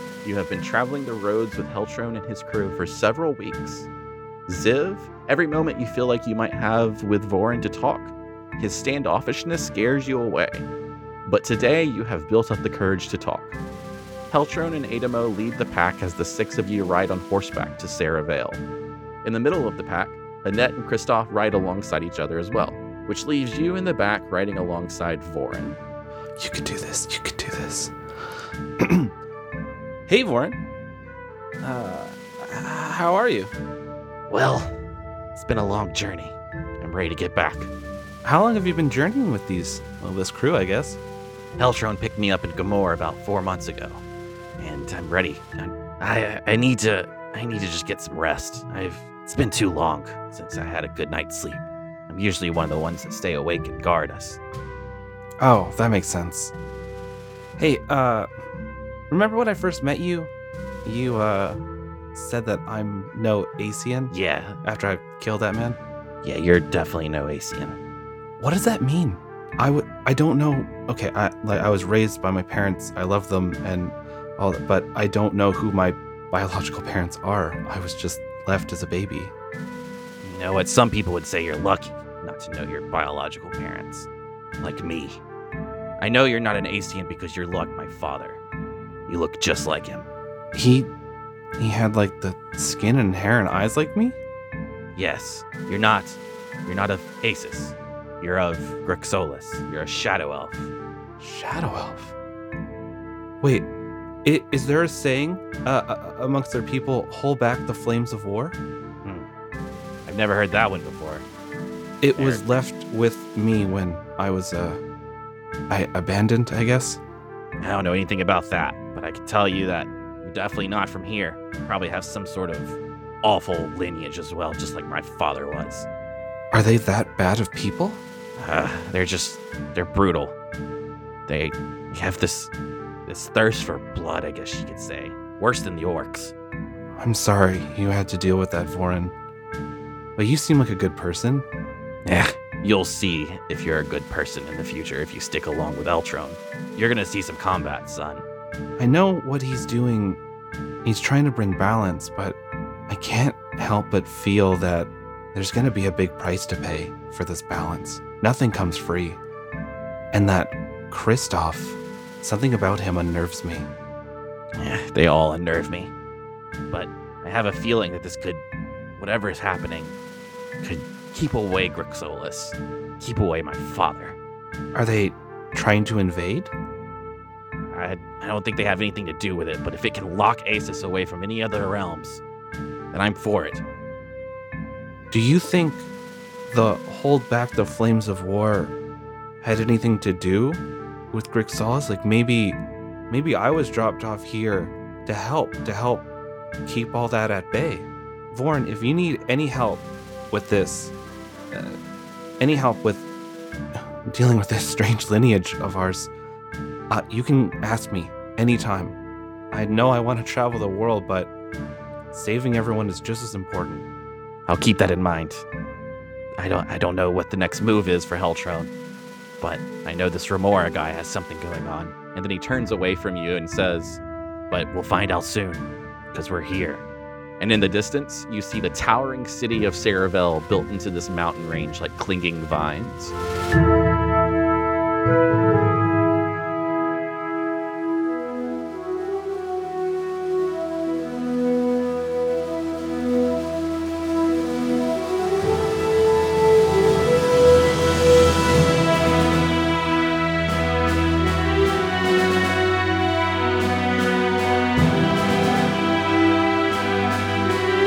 You have been traveling the roads with Heltron and his crew for several weeks. Ziv, every moment you feel like you might have with Vorin to talk, his standoffishness scares you away. But today you have built up the courage to talk. Heltron and Adamo lead the pack as the six of you ride on horseback to Sarah Vale. In the middle of the pack, Annette and Kristoff ride alongside each other as well, which leaves you in the back riding alongside Vorin. You could do this. You could do this. Hey, Vorin. Uh, h- how are you? Well, it's been a long journey. I'm ready to get back. How long have you been journeying with these? Well, this crew, I guess. Heltron picked me up in Gamor about four months ago, and I'm ready. I, I I need to I need to just get some rest. I've it's been too long since I had a good night's sleep. I'm usually one of the ones that stay awake and guard us. Oh, that makes sense. Hey, uh, remember when I first met you? You, uh, said that I'm no Asian Yeah, after I killed that man? yeah, you're definitely no Asian. What does that mean? I would, I don't know. Okay, I, like, I was raised by my parents. I love them and all that, but I don't know who my biological parents are. I was just left as a baby. You know what? Some people would say you're lucky not to know your biological parents, like me. I know you're not an Asian because you're like my father. You look just like him. He, he had like the skin and hair and eyes like me. Yes, you're not. You're not of Asus. You're of Grixolis. You're a shadow elf. Shadow elf. Wait, i- is there a saying uh, uh, amongst their people? Hold back the flames of war. I've never heard that one before. It was Eric. left with me when I was uh, I abandoned, I guess. I don't know anything about that, but I can tell you that you're definitely not from here. You probably have some sort of awful lineage as well, just like my father was. Are they that bad of people? Uh, they're just they're brutal. They have this this thirst for blood, I guess you could say. Worse than the orcs. I'm sorry you had to deal with that, Vorin. But you seem like a good person. Eh, you'll see if you're a good person in the future if you stick along with Eltron. You're gonna see some combat, son. I know what he's doing. He's trying to bring balance, but I can't help but feel that there's going to be a big price to pay for this balance. Nothing comes free. And that Kristoff, something about him unnerves me. Eh, they all unnerve me. But I have a feeling that this could, whatever is happening, could keep away Grixolis, keep away my father. Are they trying to invade? I, I don't think they have anything to do with it, but if it can lock Asus away from any other realms, then I'm for it. Do you think the hold back the flames of war had anything to do with Grixalis? Like maybe maybe I was dropped off here to help, to help keep all that at bay. Vorn, if you need any help with this, uh, any help with dealing with this strange lineage of ours, uh, you can ask me anytime. I know I want to travel the world, but saving everyone is just as important. I'll keep that in mind. I don't I don't know what the next move is for Heltron, but I know this Remora guy has something going on. And then he turns away from you and says, "But we'll find out soon, because we're here." And in the distance, you see the towering city of Saravel built into this mountain range like clinging vines.